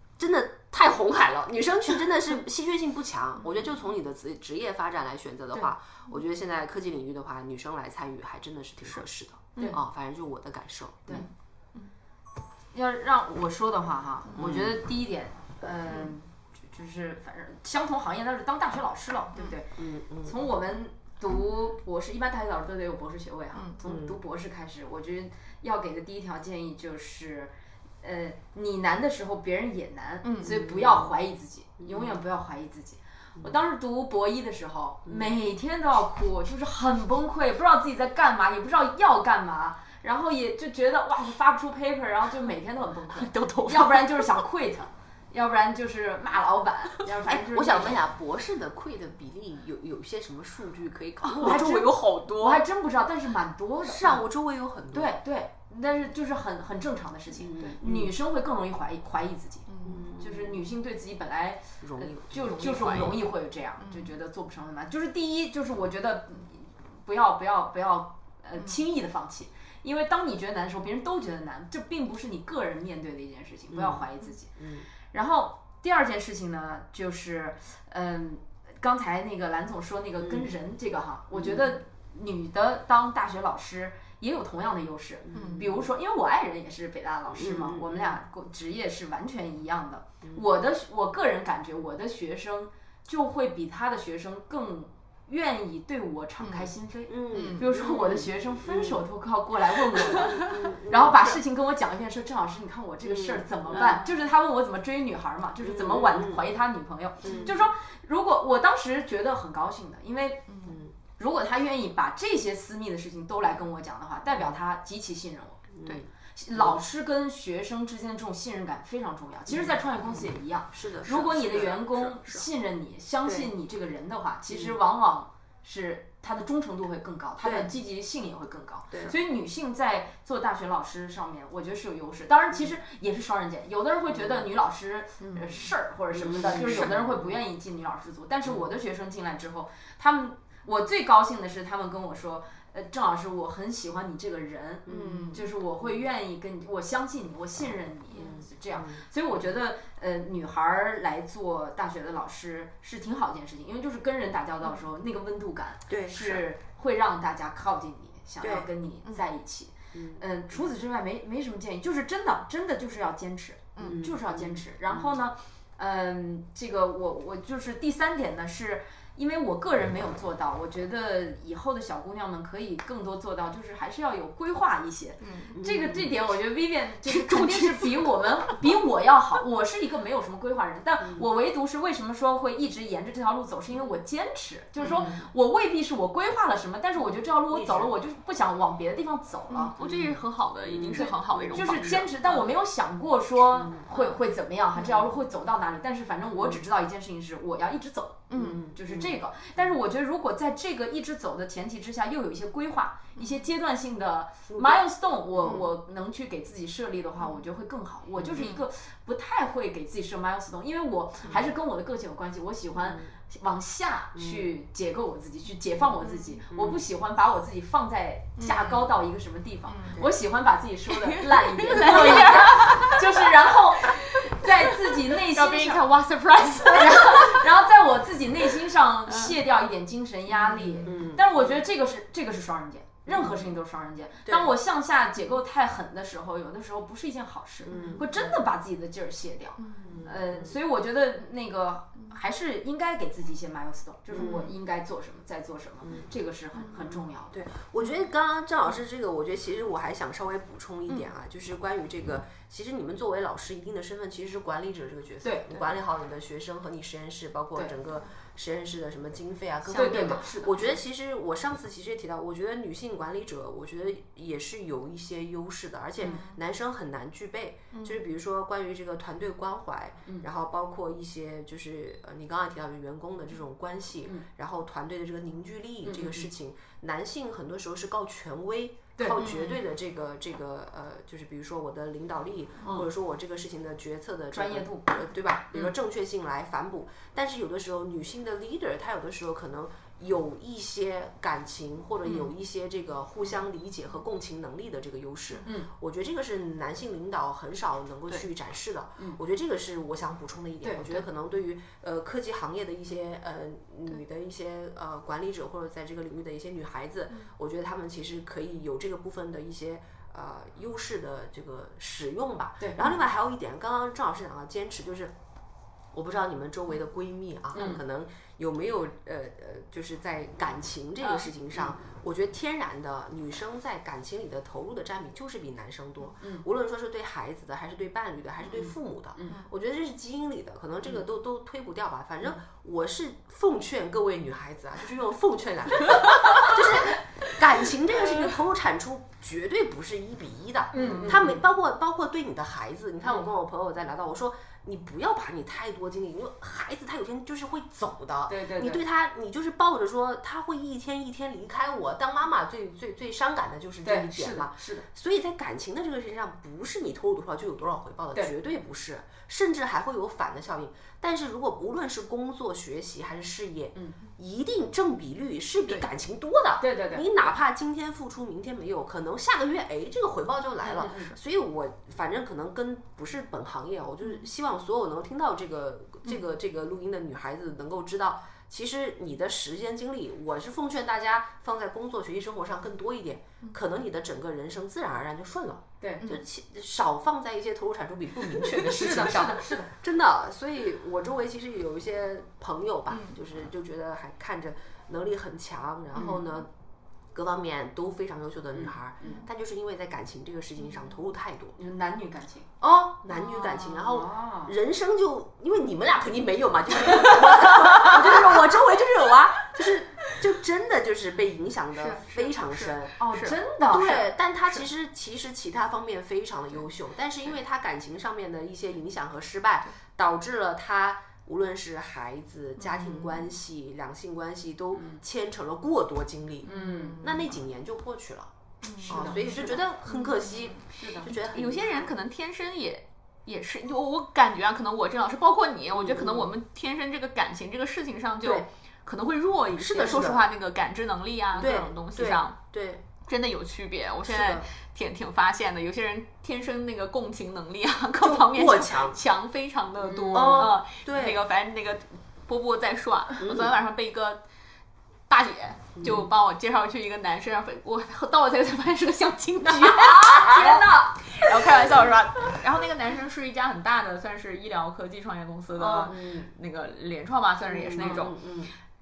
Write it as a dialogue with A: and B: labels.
A: 真的太红海了，女生去真的是稀缺性不强。我觉得就从你的职职业发展来选择的话，我觉得现在科技领域的话，女生来参与还真的是挺合适的。对啊，反正就是我的感受。对，
B: 要是让我说的话哈，我觉得第一点，嗯，就就是反正相同行业，那是当大学老师了，对不对？
A: 嗯 嗯
B: 从我们读博士，一般大学老师都得有博士学位哈。
C: 嗯
A: 嗯
B: 从读博士开始，我觉得要给的第一条建议就是，呃，你难的时候别人也难，
A: 嗯
B: 所以不要怀疑自己，永远不要怀疑自己。我当时读博一的时候，
A: 嗯
B: 每天都要哭，就是很崩溃，不知道自己在干嘛，也不知道要干嘛，然 后也就觉得哇，我发不出 paper，然后就每天都很崩溃。
C: 都头
B: 要不然就是想 quit，要不然就是骂老板，要不然就是。
A: 哎我想问一，下，博士的 quit 的比例有有些什么数据可以考？
B: 哦我还
A: 周
B: 真
A: 围有好多，
B: 我还真不知道，但是蛮多的。
A: 是啊，我周围有很多。
B: 对对，但是就是很很正常的事
A: 嗯
B: 情。对，女生会更容易怀疑怀疑自己，就是女性对自己本来
A: 容易
B: 就
A: 容易
B: 就是
A: 怀疑嗯
B: 容易会这样，就觉得做不成了嘛。就是第一，就是我觉得不要不要不要呃
A: 嗯
B: 轻易的放弃，因为当你觉得难的时候，别人都觉得难，这并不是你个人面对的一件事情，不要怀疑自己。
A: 嗯
B: 然后第二件事情呢，就是嗯，刚才那个蓝总说那个
A: 嗯
B: 跟人这个哈，我觉得女的当大学老师也有同样的优势。嗯，比如说，因为我爱人也是北大的老师嘛，
A: 嗯嗯嗯
B: 我们俩职业是完全一样的。我的我个人感觉，我的学生就会比他的学生更愿意对我敞开心扉。
A: 嗯，
B: 比如说，我的学生分手都靠过来问我了，
A: 嗯，
B: 然后把事情跟我讲一遍，说郑老师，你看我这个事儿怎么办？就是他问我怎么追女孩嘛，就是怎么挽
A: 嗯嗯
B: 回他女朋友。就是说，如果我当时觉得很高兴的，因为
A: 嗯
B: 如果他愿意把这些私密的事情都来跟我讲的话，代表他极其信任我。
A: 嗯
C: 对，
B: 老师跟学生之间这种信任感非常重要。其实，在创业公司也一样，
A: 是的。
B: 如果你的
A: 是
B: 员工
C: 是的
B: 信任你、相信你这个人的话，其实往往是他的忠诚度会更高，他的积极性也会更高。
A: 对
B: 所以女性在做大学老师上面，我觉得是有优势。当然，其实也是双刃剑，有的人会觉得女老师呃事儿或者什么的，
A: 嗯
B: 就是有的人会不愿意进女老师组。但是我的学生进来之后，他们我最高兴的是他们跟我说。呃，郑老师，我很喜欢你这个人，嗯，嗯就是我会愿意跟你，我相信你，我信任你，是这样。所以我觉得，呃，女孩儿来做大学的老师是挺好一件事情，因为就是跟人打交道的时候，那个温度感，
A: 对
B: 是会让大家靠近你，想要
A: 对
B: 跟你在一起。嗯，除此之外没没什么建议，就是真的真的就是要坚持，嗯，就是要坚持。然后呢，嗯，这个我我就是第三点呢，是因为我个人没有做到，我觉得以后的小姑娘们可以更多做到，就是还是要有规划一些。嗯，这个这点我觉得 Vivian 就是肯定是比我们比我要好。我是一个没有什么规划人，但我唯独是为什么说会一直沿着这条路走，是因为我坚持，就是说我未必是我规划了什么，但是我觉得这条路我走了，我就是不想往别的地方走了。
C: 我觉哦得也是很好的，已经
A: 嗯
C: 是很好的一种
B: 就
C: 方
B: 是
C: 式。
B: 坚持，但我没有想过说会会怎么样，哈，这条路会走到哪里。但是反正我只知道一件事情是，我要一直走，嗯，就是这个。但是我觉得，如果在这个一直走的前提之下，又有一些规划、一些阶段性的 milestone，我我能去给自己设立的话，我觉得会更好。我就是一个不太会给自己设 milestone，因为我还是跟我的个性有关系，我喜欢。往下去解构我自己，去解放我自己。我不喜欢把我自己放在架高到一个什么地方，
C: 嗯
B: 我喜欢把自己说的烂一点，烂一点，就是然后在自己内
C: 要不
B: 心
C: 然一
B: 上，
C: 看哇 surprise，
B: 然后在我自己内心上卸掉一点精神压力。
A: 嗯
B: 但是我觉得这个是这个是双刃剑，任何事情都是双刃剑。当我向下解构太狠的时候，有的时候不是一件好事，会真的把自己的劲儿卸掉。
C: 嗯
B: 呃，所以我觉得那个还是应该给自己一些 milestone，就是我应该做什么，再做什么，这个是很很重要的。
A: 对， 我觉得刚刚郑老师这个，我觉得其实我还想稍微补充一点
B: 嗯
A: 啊，就是关于这个，其实你们作为老师一定的身份，其实是管理者这个角色，
B: 对
A: 你管理好你的学生和你实验室，包括整个实验室的什么经费啊，各
B: 对
A: 方
B: 对
A: 面
B: 对
A: 嘛。，
B: 是的。
A: 我觉得其实我上次其实也提到，我觉得女性管理者，我觉得也是有一些优势的，而且
B: 嗯
A: 男生很难具备。就是比如说关于这个团队关怀，
B: 嗯
A: 然后包括一些就是呃你刚刚也提到的员工的这种关系，
B: 嗯
A: 然后团队的这个凝聚力这个事情，男性很多时候是靠权威。
B: 嗯
A: 靠绝对的这个这个呃，就是比如说我的领导力，或者说我这个事情的决策的这个
B: 嗯专业度嗯
A: 呃对吧？比如说正确性来反哺。但是有的时候女性的 leader，她有的时候可能有一些感情或者有一些这个互相理解和共情能力的这个优势。嗯，我觉得这个是男性领导很少能够去展示的。嗯，我觉得这个是我想补充的一点。我觉得可能对于呃科技行业的一些呃女的一些呃管理者或者在这个领域的一些女孩子，我觉得她们其实可以有这个部分的一些。呃，优势的这个使用吧。对。然后另外还有一点，刚刚郑老师讲到坚持，就是我不知道你们周围的闺蜜啊，可能有没有呃呃，就是在感情这个事情上，我觉得天然的女生在感情里的投入的占比就是比男生多，无论说是对孩子的，还是对伴侣的，还是对父母的，我觉得这是基因里的，可能这个都都推不掉吧。反正我是奉劝各位女孩子啊，就是用“奉劝”两个字， 就是感情这个事情的投入产出绝
B: 嗯
A: 对不是一比一的，嗯，他没包括包括对你的孩子，你看我跟我朋友在聊到，我说你不要把你太多精力，因为孩子他有天就是会走的。
B: 对对对
A: 你对他，你就是抱着说他会一天一天离开我。当妈妈最最最伤感的就是这一
B: 对，
A: 点
B: 是的，。
A: 嘛
B: 是的，
A: 所以在感情的这个事情上，不是你投入多少就有多少回报的，
B: 对
A: 绝对不是，甚至还会有反的效应。但是如果无论是工作、学习还是事业，嗯，一定正比率是比感情多的。
B: 对对对
A: 你哪怕今天付出，明天没有，可能下个月哎，这个回报就来了。所以我反正可能跟不是本行业，啊
B: 嗯
A: 我就是希望所有能听到这个这个这个录音的女孩子能够知道。其实你的时间精力，我是奉劝大家放在工作、学习、生活上更多一点，
B: 嗯
A: 可能你的整个人生自然而然就顺了。
B: 对
A: 就其少放在一些投入产出比不明确的事
B: 是
A: 情
B: 的，是
A: 上。
B: 的，是的。
A: 真的，所以我周围其实有一些朋友吧，就是就觉得还看着能力很强，然后呢，各方面都非常优秀的女孩儿，但就是因为在感情这个事情上投入太多
B: 你说男女感情，
A: 哦，男女感情，然后
B: 哦
A: 人生就因为你们俩肯定没有嘛，就是 我我就是说我周围就是有啊，就是就真的就是被影响的非常深。
B: 哦，真的，
A: 对，但他其实其实其他方面非常的优秀，但是因为他感情上面的一些影响和失败，导致了他无论是孩子、家
C: 嗯
A: 庭关系、两性关系都牵扯了过多精力。
B: 嗯，
A: 那那几年就过去了，
C: 嗯
B: 是
A: 啊
B: 的，，
A: 所以就觉得很可惜，
B: 是的
A: 就觉得很
C: 有些人可能天生也也是，我我感觉啊，可能我郑老师，包括你，我觉得可能我们天生这个感情这个事情上就
A: 嗯对
C: 可能会弱一些。
A: 是的是
C: 说
A: 的
C: 实话，那个感知能力啊，各
A: 对
C: 种东西上。
A: 对
C: 真的有区别，我现
A: 是
C: 在
A: 的
C: 挺挺发现的，有些人天生那个共情能力啊，各方面
A: 过
C: 就
A: 强
C: 强非常的多。
A: 哦
C: 嗯
A: 对嗯
C: 那个反正那个波波在刷，我昨天晚上被一个大姐就帮我介绍去一个男生，然后我到了才才发现是个相亲 局，天呐！然后开玩笑是吧？然后那个男生是一家很大的，算是医疗科技创业公司的
A: 哦嗯
C: 那个联创吧，算是也是那种。
A: 嗯